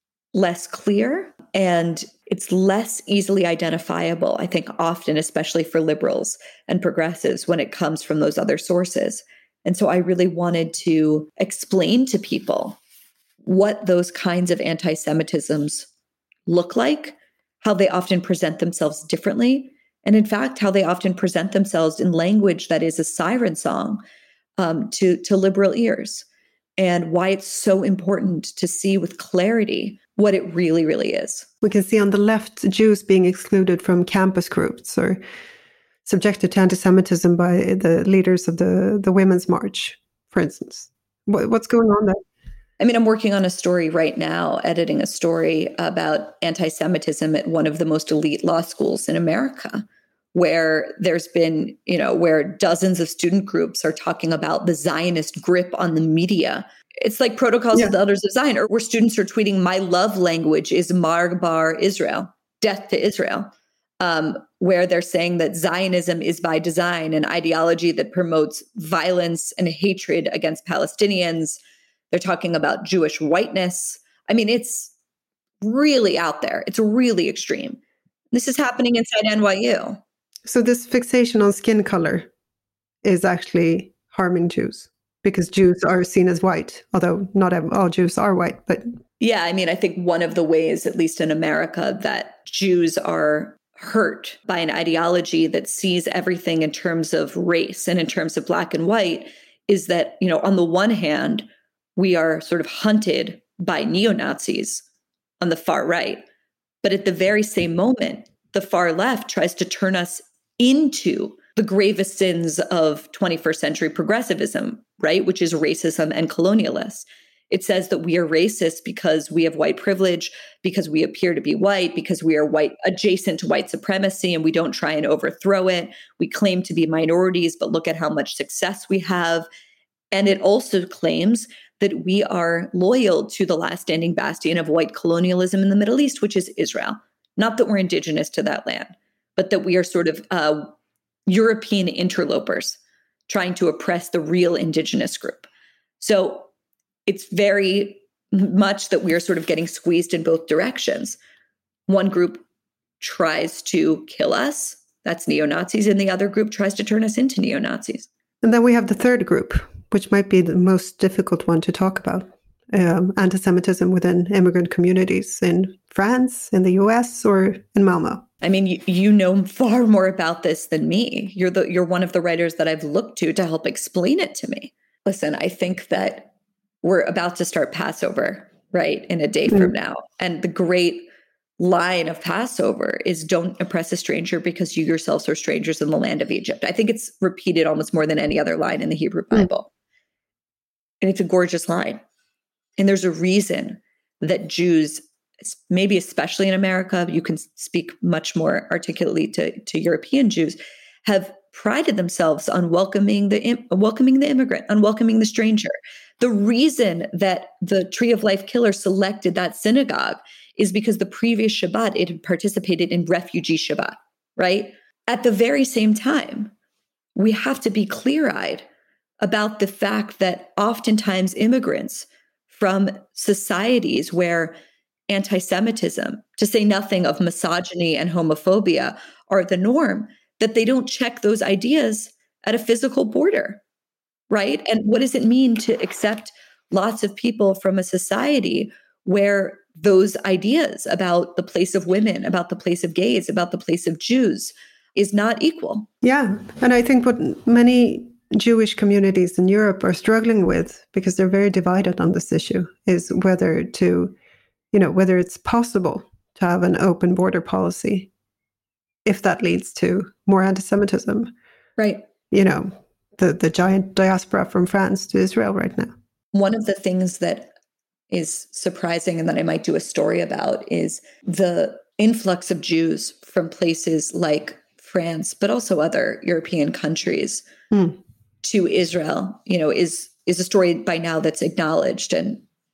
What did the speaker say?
less clear and it's less easily identifiable, I think, often, especially for liberals and progressives, when it comes from those other sources. And so I really wanted to explain to people what those kinds of anti Semitisms look like, how they often present themselves differently, and in fact, how they often present themselves in language that is a siren song um, to, to liberal ears, and why it's so important to see with clarity what it really, really is. We can see on the left Jews being excluded from campus groups or subjected to anti Semitism by the leaders of the, the Women's March, for instance. What, what's going on there? I mean, I'm working on a story right now, editing a story about anti Semitism at one of the most elite law schools in America, where there's been, you know, where dozens of student groups are talking about the Zionist grip on the media it's like protocols yeah. of the elders of Zion, or where students are tweeting, "My love language is Marg bar Israel, death to Israel," um, where they're saying that Zionism is by design an ideology that promotes violence and hatred against Palestinians. They're talking about Jewish whiteness. I mean, it's really out there. It's really extreme. This is happening inside NYU. So this fixation on skin color is actually harming Jews because Jews are seen as white, although not all Jews are white. But yeah, I mean, I think one of the ways, at least in America, that Jews are hurt by an ideology that sees everything in terms of race and in terms of black and white is that, you know, on the one hand, we are sort of hunted by neo Nazis on the far right. But at the very same moment, the far left tries to turn us into the gravest sins of 21st century progressivism, right? Which is racism and colonialists. It says that we are racist because we have white privilege, because we appear to be white, because we are white adjacent to white supremacy and we don't try and overthrow it. We claim to be minorities, but look at how much success we have. And it also claims that we are loyal to the last standing bastion of white colonialism in the Middle East, which is Israel. Not that we're indigenous to that land, but that we are sort of uh, European interlopers trying to oppress the real indigenous group. So it's very much that we are sort of getting squeezed in both directions. One group tries to kill us, that's neo Nazis, and the other group tries to turn us into neo Nazis. And then we have the third group, which might be the most difficult one to talk about um, anti Semitism within immigrant communities in France, in the US, or in Malmo. I mean, you, you know far more about this than me. You're the you're one of the writers that I've looked to to help explain it to me. Listen, I think that we're about to start Passover, right, in a day mm-hmm. from now. And the great line of Passover is don't oppress a stranger because you yourselves are strangers in the land of Egypt. I think it's repeated almost more than any other line in the Hebrew mm. Bible. And it's a gorgeous line. And there's a reason that Jews maybe especially in America, you can speak much more articulately to, to European Jews, have prided themselves on welcoming the welcoming the immigrant, on welcoming the stranger. The reason that the Tree of Life killer selected that synagogue is because the previous Shabbat it had participated in refugee Shabbat, right? At the very same time, we have to be clear-eyed about the fact that oftentimes immigrants from societies where anti Semitism, to say nothing of misogyny and homophobia, are the norm, that they don't check those ideas at a physical border, right? And what does it mean to accept lots of people from a society where those ideas about the place of women, about the place of gays, about the place of Jews is not equal? Yeah. And I think what many Jewish communities in Europe are struggling with, because they're very divided on this issue, is whether to you know, whether it's possible to have an open border policy if that leads to more anti-Semitism. Right. You know, the, the giant diaspora from France to Israel right now. One of the things that is surprising and that I might do a story about is the influx of Jews from places like France, but also other European countries mm. to Israel, you know, is is a story by now that's acknowledged and